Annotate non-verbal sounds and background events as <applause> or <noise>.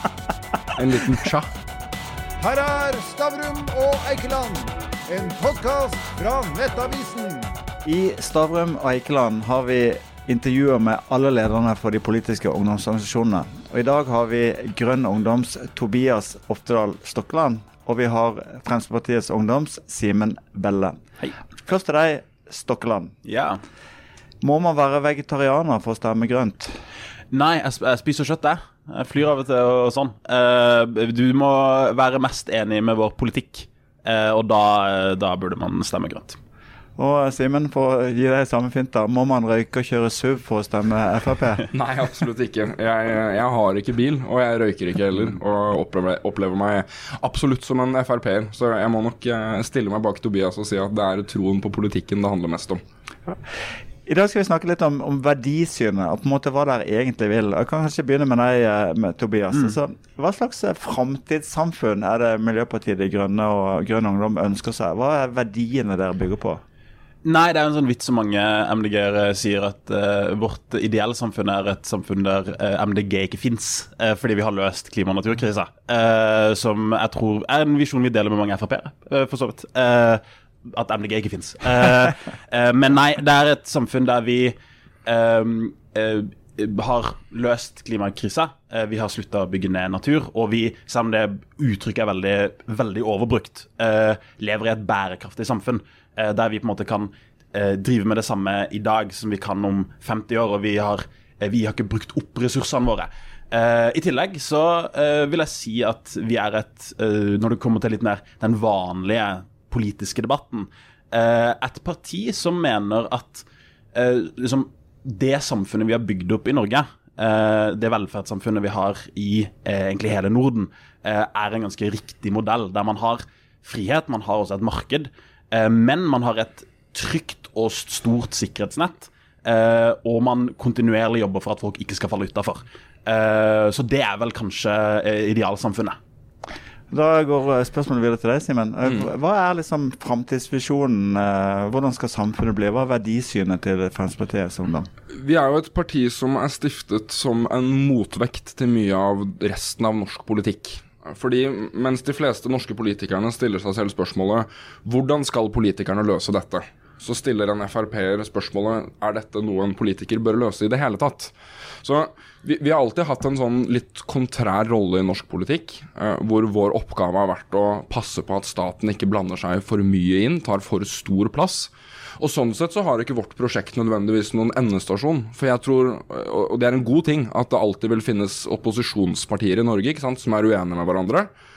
En liten tja. Her er Stavrum og Eikeland, en podkast fra Nettavisen. I Stavrum og Eikeland har vi intervjuer med alle lederne for de politiske ungdomsorganisasjonene. Og I dag har vi Grønn Ungdoms Tobias Oftedal Stokkeland, og vi har Fremskrittspartiets Ungdoms Simen Belle. Hei. Først til deg, Stokkeland. Ja. Må man være vegetarianer for å stemme grønt? Nei, jeg, jeg spiser kjøtt, jeg. Jeg flyr av og til og sånn. Eh, du må være mest enig med vår politikk, eh, og da, da burde man stemme grønt. Og Simen, for å gi deg samme fint, da. må man røyke og kjøre SUV for å stemme Frp? <laughs> Nei, absolutt ikke. Jeg, jeg, har ikke bil, og jeg røyker ikke heller. Og opplever, opplever meg absolutt som en Frp-er. Så jeg må nok eh, stille meg bak Tobias og si at det er troen på politikken det handler mest om. I dag skal vi snakke litt om, om verdisynet og på en måte hva dere egentlig vil. Jeg kan kanskje begynne med deg, eh, med Tobias. Mm. Altså, hva slags eh, framtidssamfunn er det Miljøpartiet De Grønne og Grønn Ungdom ønsker seg? Hva er verdiene dere bygger på? Nei, det er en sånn vits som mange MDG-ere sier, at uh, vårt ideelle samfunn er et samfunn der uh, MDG ikke fins, uh, fordi vi har løst klima- og naturkrisa. som jeg tror er en visjon vi deler med mange Frp-ere, for så vidt. at MDG ikke fins. <laughs> men nei, det er et samfunn der vi har løst klimakrisa. Vi har slutta å bygge ned natur. Og vi, selv om det uttrykket er veldig, veldig overbrukt, lever i et bærekraftig samfunn. Eh, der vi på en måte kan eh, drive med det samme i dag som vi kan om 50 år. Og vi har, eh, vi har ikke brukt opp ressursene våre. I tillegg så vil jeg si at vi er et, når det kommer til litt mer den vanlige politiske debatten, et parti som mener at liksom, det samfunnet vi har bygd opp i Norge, det velferdssamfunnet vi har i egentlig hele Norden, er en ganske riktig modell. Der man har frihet, man har også et marked. Eh, men man har et trygt og stort sikkerhetsnett. Eh, og man kontinuerlig jobber for at folk ikke skal falle utafor. Eh, så det er vel kanskje idealsamfunnet. Da går spørsmålet videre til deg, Simen. Mm. Hva er liksom framtidsvisjonen? Hvordan skal samfunnet bli? Hva er verdisynet til Fremskrittspartiet som ungdom? Vi er jo et parti som er stiftet som en motvekt til mye av resten av norsk politikk. Fordi mens de fleste norske politikerne stiller seg selv spørsmålet hvordan skal politikerne løse dette, så stiller en Frp-er spørsmålet er dette noe en politiker bør løse i det hele tatt. Så vi, vi har alltid hatt en sånn litt kontrær rolle i norsk politikk, eh, hvor vår oppgave har vært å passe på at staten ikke blander seg for mye inn, tar for stor plass. Og Sånn sett så har ikke vårt prosjekt nødvendigvis noen endestasjon. For jeg tror, og det er en god ting, at det alltid vil finnes opposisjonspartier i Norge sant, som er uenige med hverandre.